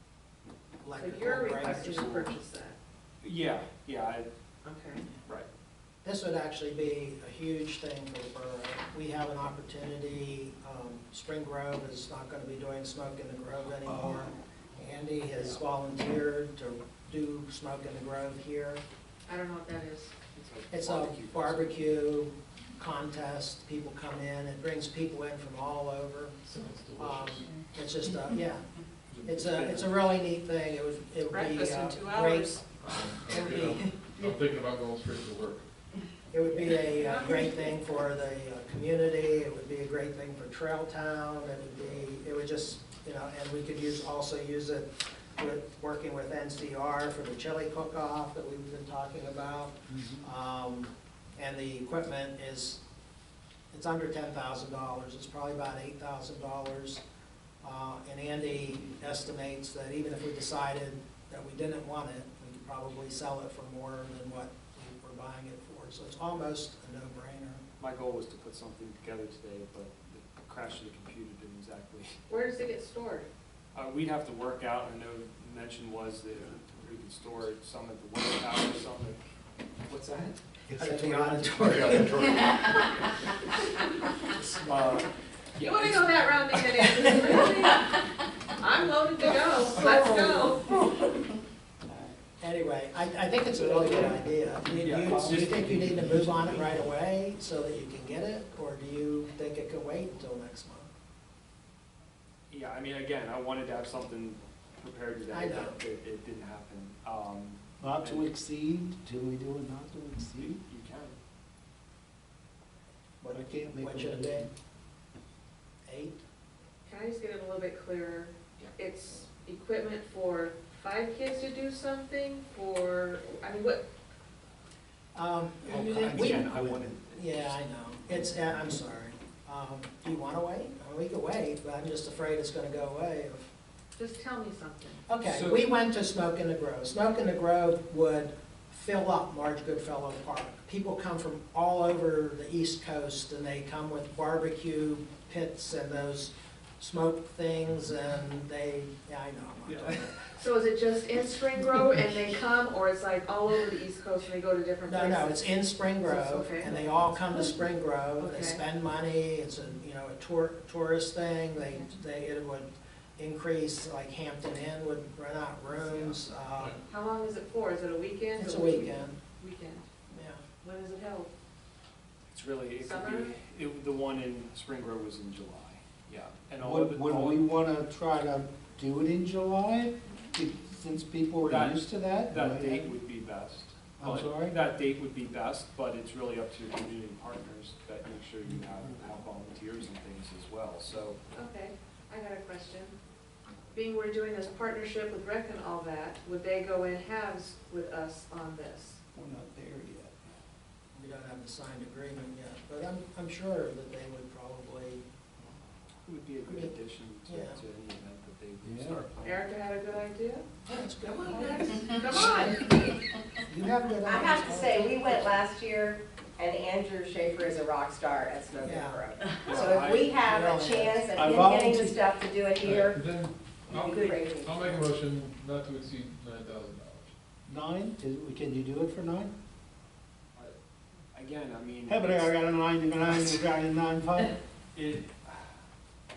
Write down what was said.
Like So the you're corporate- requesting to Right. purchase that, yeah, yeah, I, okay. right, This would actually be a huge thing for the borough. We have an opportunity, um, Spring Grove is not gonna be doing Smoke in the Grove anymore. Andy has volunteered to do Smoke in the Grove here. I don't know what that is. It's a barbecue contest, people come in, it brings people in from all over. Um, It's just, a- yeah, it's a, it's a really neat thing, it would, it would be. Breakfast in uh, two great- hours. It would be, I'm thinking about going straight to work. It would be a uh, great thing for the uh, community, it would be a great thing for Trail Town, it would be, it would just, you know, and we could use, also use it with, working with NCR for the chili cook-off that we've been talking about. Mm-hmm. Um, And the equipment is, it's under ten thousand dollars, it's probably about eight thousand dollars. Uh, And Andy estimates that even if we decided that we didn't want it, we could probably sell it for more than what we were buying it for. So it's almost a no-brainer. my goal was to put something together today, but the crash of the computer didn't exactly. Where does it get stored? Uh, we'd have to work out, I know the mention was that we could store some at the water tower, some at, what's that? At the Yeah, auditorium. Detroit. Uh, You yeah, wanna it's- go that route, Nina, Nancy? Really? I'm loaded to go, let's go. Anyway, I, I think it's a really good idea. Do you, Yeah, you- I'll do you just- think you need to move on it right away so that you can get it? Or do you think it could wait until next month? Yeah, I mean, again, I wanted to have something prepared today, I know. but it, it didn't happen. Um, Not to exceed, do we do it not to you, exceed? you can. What, I can't make what a should it motion. be? Eight? Can I just get it a little bit clearer? Yeah. It's equipment for five kids to do something, for, I mean, what, Um, we- Again, I wanted. Yeah, I know. It's, uh, I'm sorry. Um, Do you want to wait? I mean, We could wait, but I'm just afraid it's going to go away. if- just tell me something. Okay, So- we went to Smoke in the Grove. Smoke in the Grove would fill up Marge Goodfellow Park. People come from all over the East Coast and they come with barbecue pits and those smoke things and they, yeah, I know. I'm not talking- So is it just in Spring Grove and they come, or it's like all over the East Coast and they go to different No, places? no, it's in Spring Grove, Okay. and they all come to Spring Grove, Okay. they spend money, it's a, you know, a tour, tourist thing, they, they, it would increase, like Hampton Inn would rent out rooms, um, How long is it for? Is it a weekend? it's a or- weekend, Weekend. yeah. When is it held? It's really, it could Summer? be, it, the one in Spring Grove was in July, yeah. And all of Would, it, would all- we wanna try to do it in July, If- since people are That- used to that? that date would be best. I'm But sorry? That date would be best, but it's really up to your community partners that make sure you have, have volunteers and things as well, so. Okay, I got a question. Being we're doing this partnership with Rec and all that, would they go in halves with us on this? We're not there yet. We don't have the signed agreement yet, but I'm, I'm sure that they would probably, It would be a good addition to, to Yeah. any event that they would Yeah. start planning. Erica had a good idea? that's good. Come on, guys, come on! You have good I ideas. have to say, we went last year, and Andrew Schaefer is a rock star at Smoking Yeah. Grove. Well, So if we I- have Well, a I- chance I of him getting volunteer- the stuff to do it here, Then, I'll, it'd be great. I'll make a motion not to exceed nine thousand dollars. Nine, Is- can you do it for nine? Again, I mean. Hey, but I got a nine, you got a nine, you got a nine five? It,